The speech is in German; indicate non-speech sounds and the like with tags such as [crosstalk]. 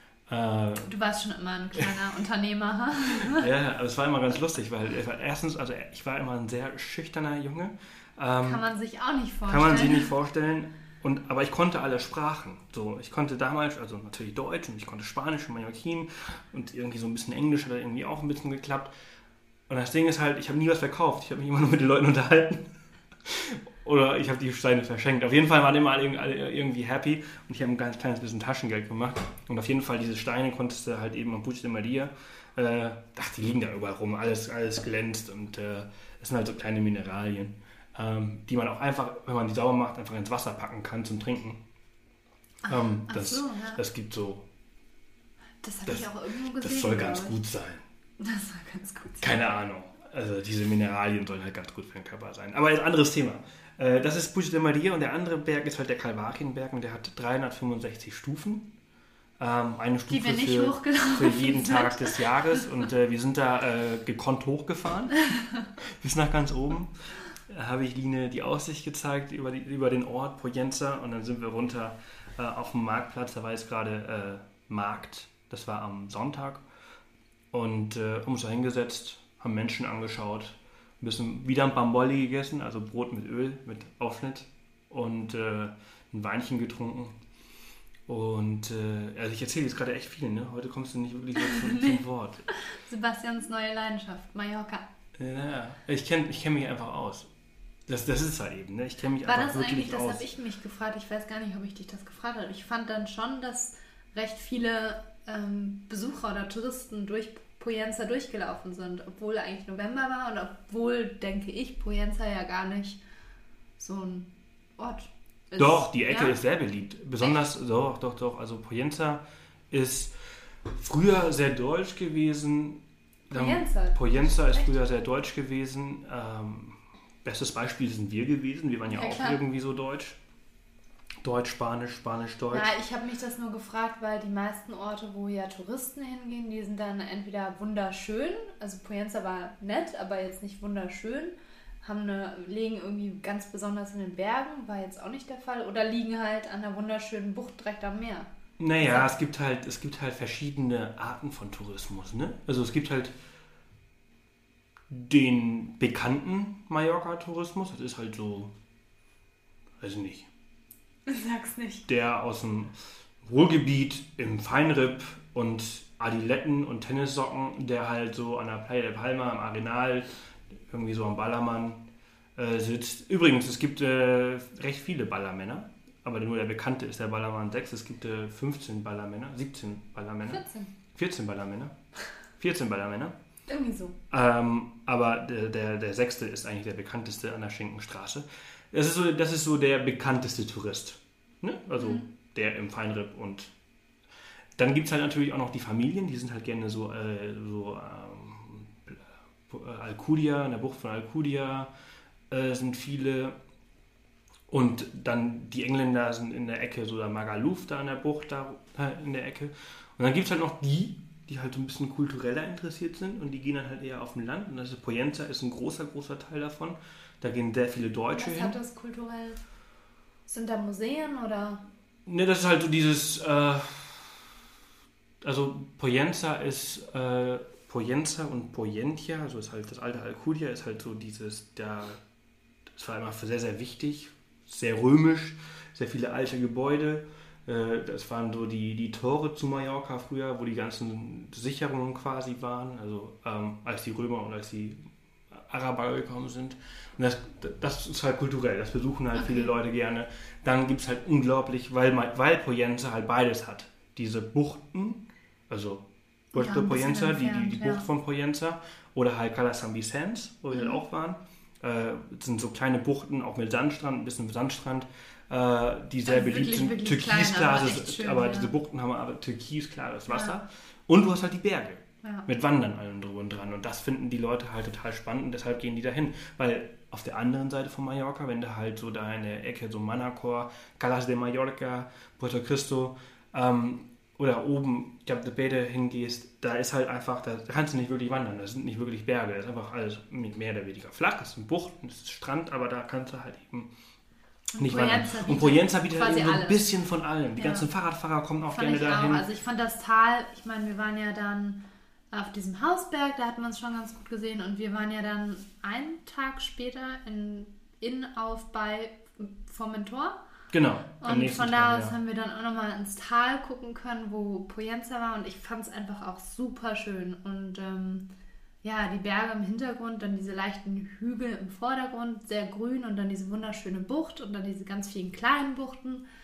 Äh, Du warst schon immer ein kleiner [laughs] Unternehmer, ja, aber es war immer ganz lustig, weil äh, erstens, also ich war immer ein sehr schüchterner Junge. Ähm, Kann man sich auch nicht vorstellen. Kann man sich nicht vorstellen. Und, aber ich konnte alle Sprachen. So, ich konnte damals, also natürlich Deutsch und ich konnte Spanisch und Mallorquin und irgendwie so ein bisschen Englisch hat irgendwie auch ein bisschen geklappt. Und das Ding ist halt, ich habe nie was verkauft. Ich habe mich immer [laughs] nur mit den Leuten unterhalten. Oder ich habe die Steine verschenkt. Auf jeden Fall waren immer alle irg- alle irgendwie happy und ich habe ein ganz kleines bisschen Taschengeld gemacht. Und auf jeden Fall diese Steine konntest du halt eben am Puig de Maria. Äh, ach, die liegen da überall rum. Alles, alles glänzt und äh, das sind halt so kleine Mineralien ähm, die man auch einfach, wenn man die sauber macht, einfach ins Wasser packen kann zum Trinken. Ähm, ach das, so, ja. das gibt so, Das habe ich auch irgendwo gesehen. das soll ganz gut sein. Das soll ganz gut sein. Keine Ahnung. Also diese Mineralien sollen halt ganz gut für den Körper sein. Aber ein anderes Thema. Äh, das ist Puig de Maria und der andere Berg ist halt der Kalvarienberg und der hat 365 Stufen. Ähm, eine Stufe für, für jeden sind. Tag des Jahres und äh, wir sind da äh, gekonnt hochgefahren [laughs] bis nach ganz oben. Da habe ich Line die Aussicht gezeigt über, die, über den Ort Poyenza und dann sind wir runter äh, auf dem Marktplatz. Da war jetzt gerade äh, Markt, das war am Sonntag. und äh, haben uns da hingesetzt, haben Menschen angeschaut, ein bisschen wieder ein Bamboli gegessen, also Brot mit Öl, mit Aufschnitt und äh, ein Weinchen getrunken. Und äh, also ich erzähle jetzt gerade echt viel, ne? Heute kommst du nicht wirklich zum, Nee. [laughs] zum Wort. Sebastians neue Leidenschaft, Mallorca. Ja, ich kenne ich kenn mich einfach aus. Das, das ist halt eben, ne? Ich kenne mich War einfach das wirklich eigentlich, das aus. habe ich mich gefragt, ich weiß gar nicht, ob ich dich das gefragt habe. Ich fand dann schon, dass recht viele ähm, Besucher oder Touristen durch Poyenza durchgelaufen sind, obwohl eigentlich November war und obwohl, denke ich, Poyenza ja gar nicht so ein Ort ist. Doch, die Ecke ja? ist sehr beliebt. Besonders, doch, doch, doch. Also Poyenza ist früher sehr deutsch gewesen. Poyenza? Poyenza ist Echt? früher sehr deutsch gewesen. Ähm, bestes Beispiel sind wir gewesen. Wir waren ja, Ja, auch klar. irgendwie so deutsch. Deutsch, Spanisch, Spanisch, Deutsch. Ja, ich habe mich das nur gefragt, weil die meisten Orte, wo ja Touristen hingehen, die sind dann entweder wunderschön, also Poyenza war nett, aber jetzt nicht wunderschön, haben eine, liegen irgendwie ganz besonders in den Bergen, war jetzt auch nicht der Fall, oder liegen halt an einer wunderschönen Bucht direkt am Meer. Naja, es gibt halt, es gibt halt verschiedene Arten von Tourismus, ne? Also es gibt halt den bekannten Mallorca-Tourismus, das ist halt so, weiß ich nicht, [laughs] Sag's nicht. der aus dem Ruhrgebiet im Feinripp und Adiletten und Tennissocken, der halt so an der Playa de Palma am Arenal, irgendwie so am Ballermann äh, sitzt. Übrigens, es gibt äh, recht viele Ballermänner, aber nur der bekannte ist der Ballermann 6. Es gibt äh, 15 Ballermänner, 17 Ballermänner, 14. 14 Ballermänner, 14 Ballermänner. Irgendwie so. Ähm, aber der, der, der sechste ist eigentlich der bekannteste an der Schenkenstraße. Das ist so, das ist so der bekannteste Tourist. Ne? Also Mhm. der im Feinripp und dann gibt es halt natürlich auch noch die Familien, die sind halt gerne so, äh, so ähm, äh, Alcudia, in der Bucht von Alcudia äh, sind viele. Und dann die Engländer sind in der Ecke, so der Magaluf da in der Bucht, da äh, in der Ecke. Und dann gibt es halt noch die, die halt so ein bisschen kultureller interessiert sind und die gehen dann halt eher auf dem Land. Und das ist Poyenza ist ein großer, großer Teil davon. Da gehen sehr viele Deutsche Was hin. hat das kulturell? Sind da Museen oder? Ne, das ist halt so dieses, äh, also Poyenza ist, äh, Poyenza und Poyentia, also ist halt das alte Alcudia, ist halt so dieses, der, das war immer sehr, sehr wichtig, sehr römisch, sehr viele alte Gebäude. Äh, Das waren so die, die Tore zu Mallorca früher, wo die ganzen Sicherungen quasi waren, also ähm, als die Römer und als die Araber gekommen sind. Und das, das ist halt kulturell, das besuchen halt viele Leute gerne. Dann gibt es halt unglaublich, weil, weil Poyenza halt beides hat. Diese Buchten, also Puerto Ja, Poyenza, die, die, die Bucht ja. von Poyenza, oder halt Cala San Vicens, wo wir Mhm. halt auch waren. Äh, das sind so kleine Buchten, auch mit Sandstrand, ein bisschen Sandstrand, äh, die sehr Also beliebt sind. Türkisklares, aber ja. diese Buchten haben aber türkisklares Wasser. Ja. Und du hast halt die Berge Ja. mit Wandern allem drüber und dran. Und das finden die Leute halt total spannend und deshalb gehen die dahin. Weil auf der anderen Seite von Mallorca, wenn du halt so da in der Ecke so Manacor, Calas de Mallorca, Puerto Cristo ähm, oder oben Cap de Bede hingehst, da ist halt einfach, da kannst du nicht wirklich wandern. Das sind nicht wirklich Berge. Das ist einfach alles mehr oder weniger flach. Das sind Buchten, das ist Strand, aber da kannst du halt eben nicht Und Poyenza bietet halt so ein alles. bisschen von allem. Die Ja. ganzen Fahrradfahrer kommen auch Fand gerne ich auch. dahin. Also ich fand das Tal, ich meine, wir waren ja dann auf diesem Hausberg, da hatten wir uns schon ganz gut gesehen und wir waren ja dann einen Tag später in, in auf bei Formentor genau. und von da aus ja. haben wir dann auch nochmal ins Tal gucken können, wo Poyenza war und ich fand es einfach auch super schön und ähm, ja, die Berge im Hintergrund, dann diese leichten Hügel im Vordergrund, sehr grün und dann diese wunderschöne Bucht und dann diese ganz vielen kleinen Buchten.